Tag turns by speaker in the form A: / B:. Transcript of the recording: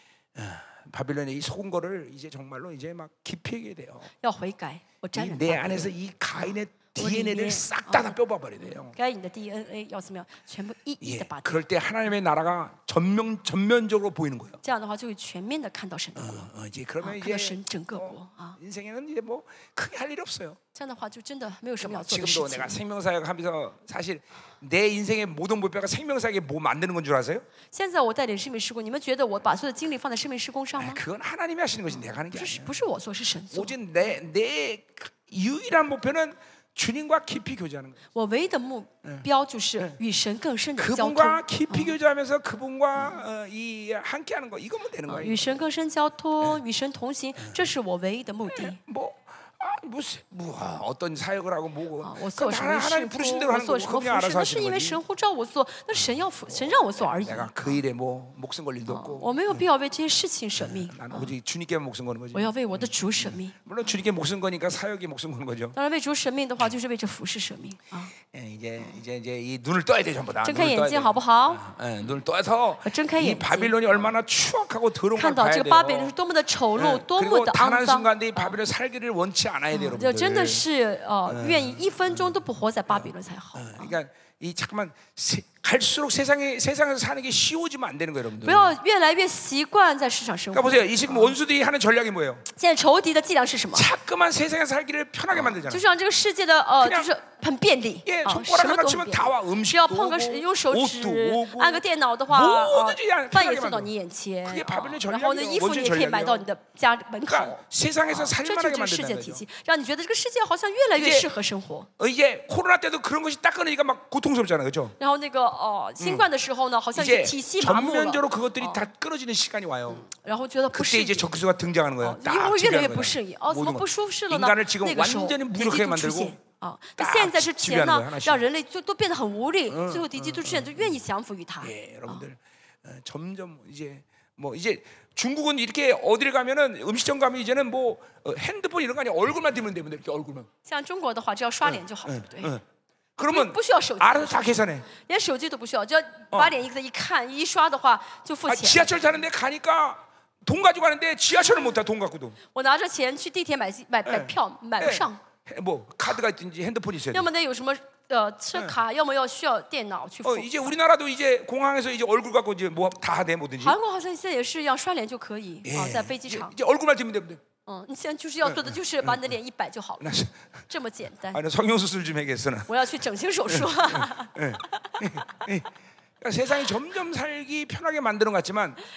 A: 어, 바빌론의 이 속은 거를 이제 정말로 이제 막 깊이게 돼요.
B: 要悔改，我
A: 이
B: 沾染
A: 내
B: 巴比伦
A: 안에서 이 가인의
B: 우리
A: DNA를
B: 위에,
A: 싹 다 다 뼈봐버려야 돼요.
B: 该隐的 DNA 要怎么样，全部一一
A: 예,
B: 的拔掉。
A: 그럴 때 하나님의 나라가 전면 전면적으로 보이는 거예요.
B: 这样的话，就会全面的看到神的国，
A: 어, 이제 그러면
B: 看到
A: 이제
B: 神整个国
A: 어,
B: 啊。
A: 인생에는 이제 뭐 크게 할 일 없어요.
B: 这样的话，就真的没有什么要做的事
A: 아, 지금도
B: 情
A: 내가 。 생명사역 하면서 사실 내 인생의 모든 목표가 생명사역에 뭐 만드는 건 줄 아세요?
B: 现在我带领生命施工，你们觉得我把所有的精力放在生命施工上
A: 아,
B: 吗？
A: 그건 하나님이 하시는 것이 내가 하는 게
B: 不是，
A: 아니야.
B: 不是哎我做，是神做。
A: 오직 내, 내 유일한 목표는 주님과 깊이 교제하는 거예요.
B: 我唯一的目标就是与神更深的交通，
A: 그분과 어. 깊이 교제하면서 그분과 어, 이 함께하는 거 이거면 되는
B: 与
A: 거예요.
B: 神更深交通，与神同行，这是我唯一的目的。
A: 뭐 아, 무슨 뭐 아, 어떤 사역을 하고 뭐고
B: 啊，我做
A: 그건
B: 什么
A: 하나,
B: 事
A: 하나님
B: 工，
A: 부르신 대로
B: 我
A: 하는
B: 做
A: 거고
B: 什么
A: 그분이
B: 服饰，
A: 알아서
B: 那是
A: 하시는
B: 因为
A: 거지.
B: 神呼召我做，那神要服，神让我做而已。
A: 내가 그 일에 뭐 목숨 걸 일도
B: 啊
A: 없고
B: 我没有必要为这些事情舍命，
A: 난 오직 주님께만 목숨 거는 거지.
B: 我要为我的主舍命。
A: 물론 주님께 목숨 거니까 사역에 목숨 거는 거죠.
B: 当然，为主舍命的话，就是为这服饰舍命啊！
A: 예, 이제 이제 이제 이 눈을 떠야 돼 전부 다.
B: 睁开
A: 눈을
B: 眼
A: 떠야 돼.
B: 睛好不好？
A: 예, 눈을 떠서
B: 어, 睁开
A: 이
B: 眼睛。
A: 바빌론이 얼마나 추악하고 더러운
B: 看
A: 걸
B: 到
A: 봐야
B: 这个巴比伦是
A: 돼요.
B: 多么的丑
A: 예,
B: 陋，多么
A: 그리고
B: 的
A: 단
B: 肮
A: 한
B: 脏，
A: 순간도 이 바빌론 살기를 원치 않아야 돼요,
B: 就
A: 여러분들.
B: 真的
A: 嗯 예,
B: 是呃，愿意一分钟都不活在巴比伦才好。
A: 그러니까 이 잠깐만 세- 갈수록 세상에 세상에서 사는 게 쉬워지면 안 되는 거예요,
B: 不
A: 여러분들.
B: 要越来越习惯在市场生
A: 그러니까
B: 活。
A: 보세요. 이 지금 원수들이 하는 전략이 뭐예요?
B: 现在仇敌的伎俩是什么？
A: 자꾸만 세상에서 살기를 편하게
B: 就
A: 만들잖아요.
B: 是让这个世界的呃，
A: 그냥
B: 就是很便利
A: 예,
B: 啊，
A: 손가락
B: 什么
A: 하나
B: 都很
A: 치면
B: 便
A: 다
B: 利。
A: 와.
B: 只
A: 음식도
B: 要碰个
A: 오고,
B: 用手
A: 옷도
B: 指
A: 오고.
B: 按个电脑的话，
A: 뭐
B: 啊
A: 든지그냥，
B: 饭
A: 편하게
B: 也送到
A: 만들어
B: 你眼前，
A: 그게바빌론의
B: 啊
A: 전략이
B: 然后呢，
A: 에요
B: 衣服
A: 원수의
B: 你也可以
A: 전략이에요
B: 买到你的家门口。
A: 그러니까 세상에서
B: 这就
A: 살만하게
B: 是
A: 만든다는
B: 这个世界体
A: 거죠.
B: 系，让你觉得这个世界好像越来越
A: 이제
B: 适合生活。
A: 어, 이게 코로나 때도 그런 것이 딱 끊으니까 막 고통스럽잖아요, 그렇죠?
B: 然后那个哦，新冠的时候呢，好像已经
A: 이제
B: 体系麻木了，啊
A: 전면적으로 그것들이 다 끊어지는 시간이 와요.
B: 然后觉得不适
A: 그때
B: 应
A: 이제 。 적수가 등장하는 거예요.
B: 음, 어,
A: 딱
B: 이거 왜
A: 지배하는
B: 이래
A: 거야.
B: 不适应？ 어,
A: 모든
B: 怎么
A: 것.
B: 不舒适了呢？
A: 인간을 지금
B: 那个时候，
A: 완전히
B: 敌
A: 무력하게
B: 基督出
A: 만들고
B: 现啊！
A: 딱
B: 那现在是
A: 지배하는
B: 嗯
A: 거
B: 钱
A: 야
B: 呢
A: 하나씩 ，
B: 让人类就都变得很无力，最后敌基督出现就愿意降服于他。
A: 예, 여러분들 어, 점점 이제 뭐 이제 중국은 이렇게 어디를 가면은 음식점 가면 이제는 뭐 어, 핸드폰 이런 거 아니야 얼굴만 들면 되면 이렇게 얼굴만
B: 像中国的话，只要刷脸就好，对不对？
A: 그러면
B: 뿌- 뿌셔, 쇼.
A: 알아서 다 계산해
B: 连手机都不需要，只要把脸一个一看一刷的话就付
A: 아,
B: 哦啊钱。
A: 지하철 타는데 가니까 돈 가지고 가는데 지하철을 못 타 돈 갖고도
B: 我拿着钱去地铁买买买票，买不上，
A: 예, 뭐 카드가 있든지 핸드폰이 있어야 돼
B: 要么呢有什么呃车卡，要么要需要电脑去付
A: 어, 。 이제 우리나라도 이제 공항에서 이제 얼굴 갖고 이제 뭐다 돼, 뭐든지
B: 韩国好像现在也是一样，刷脸就可以
A: 예,
B: 啊，在飞机
A: 이제,
B: 场。
A: 이제 얼굴만 들면 되면 돼
B: 嗯，你现在就是要做的就是把你的脸一摆就好
A: 나,
B: 了，这么简单。
A: 아니 성형수술 좀 해야겠어 나
B: 我要去整形手术。
A: 그러니까 세상이 점점 살기 편하게 만드는 것 같지만